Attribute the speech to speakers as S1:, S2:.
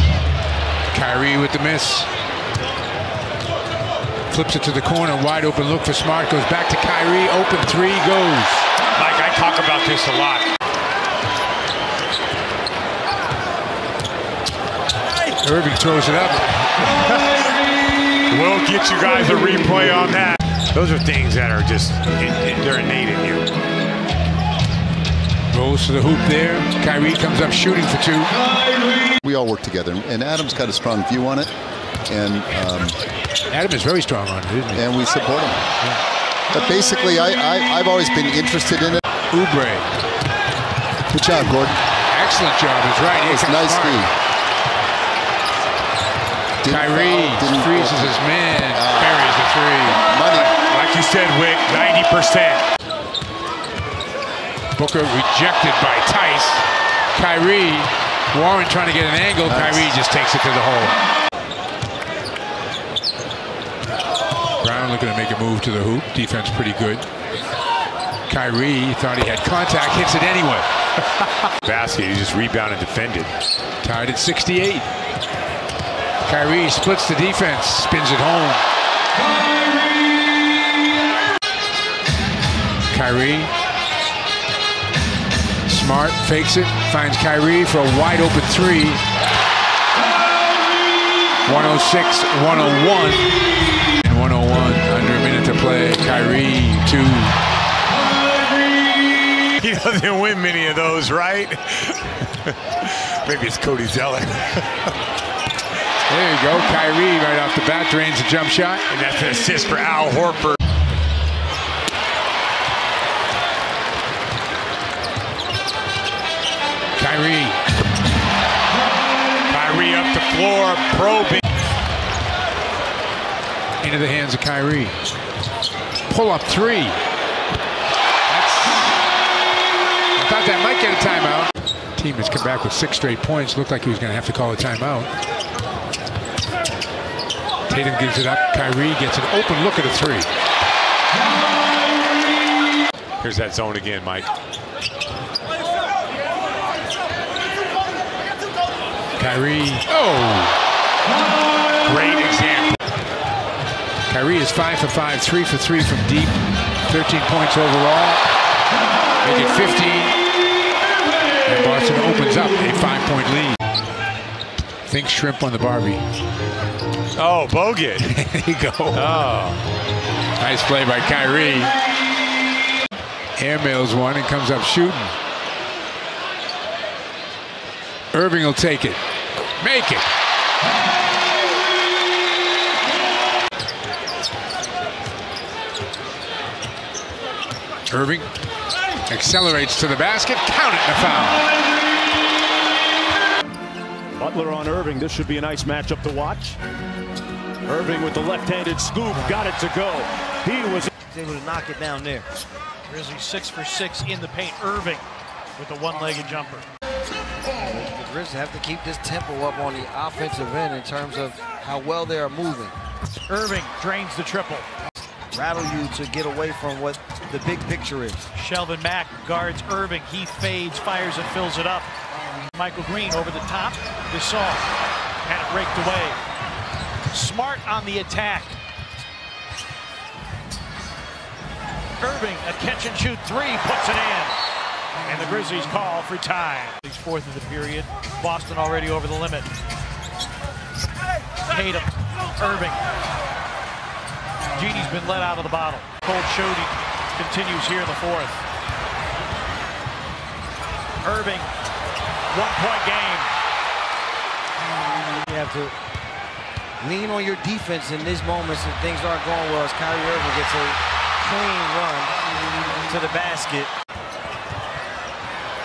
S1: Kyrie with the miss. Flips it to the corner, wide open look for Smart, goes back to Kyrie, open three, goes.
S2: Mike, I talk about this a lot.
S1: Irving throws it up.
S2: We'll get you guys a replay on that. Those are things that are just, it, it, they're innate in you.
S1: Goes to the hoop there. Kyrie comes up shooting for two.
S3: We all work together, and Adam's got a strong view on it. And um,
S1: Adam is very strong on it, isn't he?
S3: And we support him. But basically, I, I, have always been interested in it.
S1: Oubre.
S3: Good job, Gordon.
S1: Excellent job. He's right.
S3: It's nice feed.
S1: Kyrie
S3: didn't
S1: freezes his man, uh, buries the three.
S3: Money.
S2: Like you said, Wick, 90%.
S1: Booker rejected by Theis. Kyrie, Warren trying to get an angle. Nice. Kyrie just takes it to the hole. Looking to make a move to the hoop. Defense pretty good. Kyrie thought he had contact, hits it anyway.
S2: Basket, he just rebounded and defended.
S1: Tied at 68. Kyrie splits the defense, spins it home. Kyrie. Smart fakes it, finds Kyrie for a wide open three. 106, 101. And 101, under a minute to play. Kyrie, two.
S2: He doesn't win many of those, right? Maybe it's Cody Zeller.
S1: There you go. Kyrie right off the bat drains a jump shot.
S2: And that's an assist for Al Horford.
S1: Kyrie.
S2: Kyrie up the floor, probing.
S1: Into the hands of Kyrie. Pull up three. That's, I thought that might get a timeout. Team has come back with six straight points. Looked like he was going to have to call a timeout. Tatum gives it up. Kyrie gets an open look at a three. Here's that zone again, Mike. Kyrie. Oh! Great example. Kyrie is 5 for 5, 3 for 3 from deep. 13 points overall. Make it 15. And Boston opens up a five-point lead. Think shrimp on the Barbie. Oh, Bogut. there you go. Oh. Nice play by Kyrie. Airmails one and comes up shooting. Irving will take it. Make it. Irving accelerates to the basket. Count it and a foul.
S4: Butler on Irving. This should be a nice matchup to watch. Irving with the left-handed scoop. Got it to go. He was
S5: able to knock it down there. Grizzlies six for six in the paint. Irving with the one-legged jumper.
S6: The Grizzlies have to keep this tempo up on the offensive end in terms of how well they are moving.
S5: Irving drains the triple.
S6: Rattle you to get away from what the big picture is.
S5: Shelvin Mack guards Irving. He fades, fires, and fills it up. JaMychal Green over the top. Gasol had it raked away. Smart on the attack. Irving, a catch and shoot three, puts it in. And the Grizzlies call for time. He's fourth of the period. Boston already over the limit. Tatum, Irving. Genie's been let out of the bottle. Cold Shody continues here in the fourth. Irving, one-point game.
S6: You have to lean on your defense in these moments if things aren't going well as Kyrie Irving gets a clean run to the basket.